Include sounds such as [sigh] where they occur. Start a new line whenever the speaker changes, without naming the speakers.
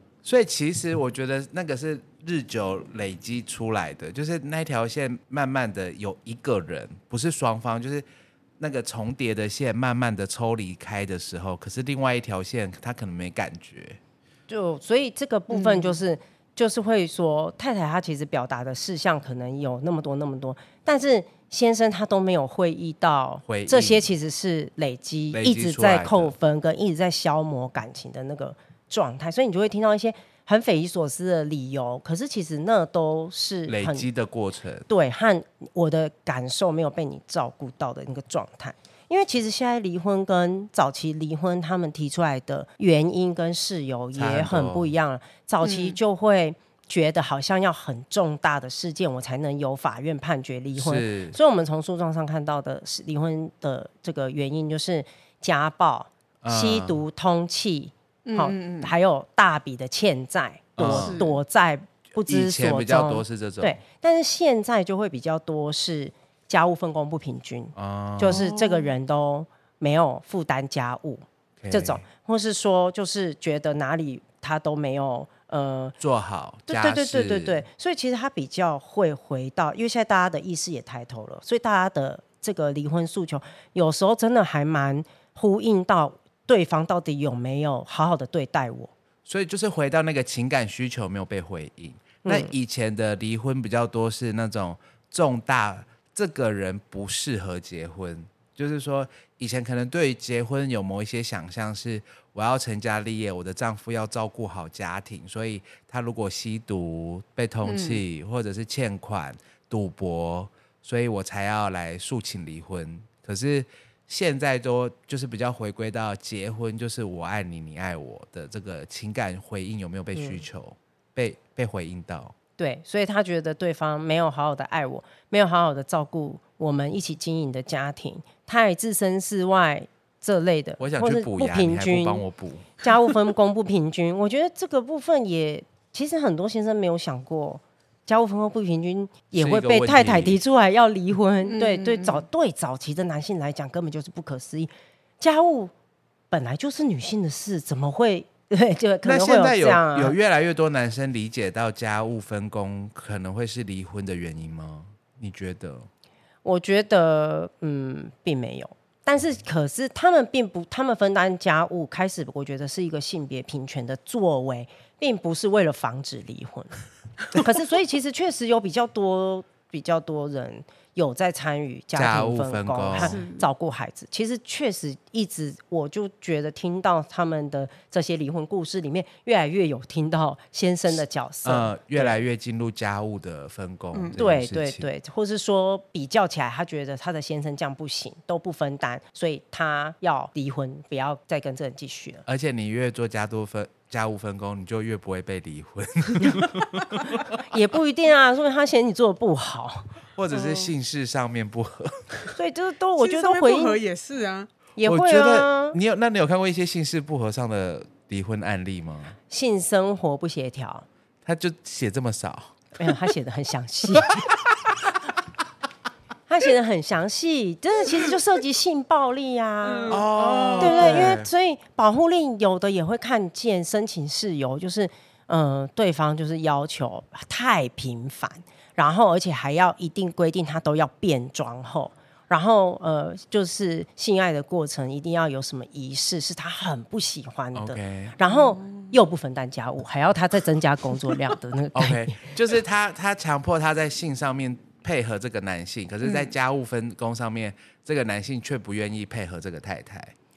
所以其实我觉得那个是日久累积出来的，就是那条线慢慢的有一个人，不是双方，就是那个重叠的线慢慢的抽离开的时候，可是另外一条线他可能没感觉，
就所以这个部
嗯
分就是、就是会说，太太她其实表达的事项可能有那么多那么多，但是先生他都没有会意到
回应
这些其实是累积
累积
一直
出来
在
的
扣分跟一直在消磨感情的那个状态，所以你就会听到一些很匪夷所思的理由，可是其实那都是
累
很
积的过程。
对和我的感受没有被你照顾到的那个状态。因为其实现在离婚跟早期离婚，他们提出来的原因跟事由也
差很多
很不一样了。早期就会觉得好像要很重大的事件，我才能由法院判决离婚。
是
所以，我们从诉状上看到的是离婚的这个原因，就是家暴、吸
嗯
毒、通气，好、
嗯嗯嗯
还有大笔的欠债，躲、
嗯
躲债不知
以
所
前
踪。
比较多是这种，
对，但是现在就会比较多是家务分工不平均，
啊
就是这个人都没有负担家务、
，OK，
这种，或是说就是觉得哪里他都没有呃。
做好，
对
家
对对对对
事
对，所以其实他比较会回到，因为现在大家的意识也抬头了，所以大家的这个离婚诉求，有时候真的还蛮呼应到对方到底有没有好好的对待我。
所以就是回到那个情感需求没有被回应。那以前的离婚比较多是那种重大，这个人不适合结婚，就是说以前可能对于结婚有某一些想象是我要成家立业，我的丈夫要照顾好家庭，所以他如果吸毒、被通气、或者是欠款、赌博，所以我才要来诉请离婚。可是现在都就是比较回归到结婚，就是我爱你，你爱我的这个情感回应有没有被
嗯
需求、被被回应到？
对，所以他觉得对方没有好好的爱我，没有好好的照顾我们一起经营的家庭，他也置身事外这类的，
我想
或
去
是
补
不
牙，你
平
还
均
不，帮我补？
家务分工不平均，我觉得这个部分也其实很多先生没有想过。家务分工不平均也会
是一个问
被
题
太太提出来要离婚，
嗯
对对，
嗯
早对早期的男性来讲根本就是不可思议。家务本来就是女性的事，怎么会对就可
那
能会
现在
这
有、
样、啊、
有越来越多男生理解到家务分工可能会是离婚的原因吗？你觉得？
我觉得，嗯，并没有。但是，可是他们并不，他们分担家务开始，我觉得是一个性别平权的作为，并不是为了防止离婚。可是，所以其实确实有比较多、比较多人有在参与家
家
庭
务
分
分
工
工
和
是
照顾孩子。其实确实一直，我就觉得听到他们的这些离婚故事里面，越来越有听到先生的角色。
呃，越来越进入家务的分工、这件
嗯对
事
对
情，
对，或是说比较起来，他觉得他的先生这样不行，都不分担，所以他要离婚，不要再跟这人继续了。
而且你越做家多分家务分工，你就越不会被离婚， [laughs]
也不一定啊，说明他嫌你做的不好，嗯
或者是姓氏上面不合。
所以这都我
其
觉
实
得
上
都
面
回
不合
应
也是啊，
也
我
会
觉
啊
得。你有，那你有看过一些姓氏不合上的离婚案例吗？
性生活不协调，
他就写这么少，
没有，他写的很详细。 [laughs] 他写的很详细，真的其实就涉及性暴力啊，
哦
对不对？因为所以保护令有的也会看见申请事由，就是嗯、呃对方就是要求太频繁，然后而且还要一定规定他都要变装后，然后呃，就是性爱的过程一定要有什么仪式，是他很不喜欢的
OK
然后又不分担家务，还要他再增加工作量的那个概念。
OK，就是他他强迫他在性上面配合这个男性，可是，
嗯
在家务分工上面，这个男性却不愿意配合这个太太。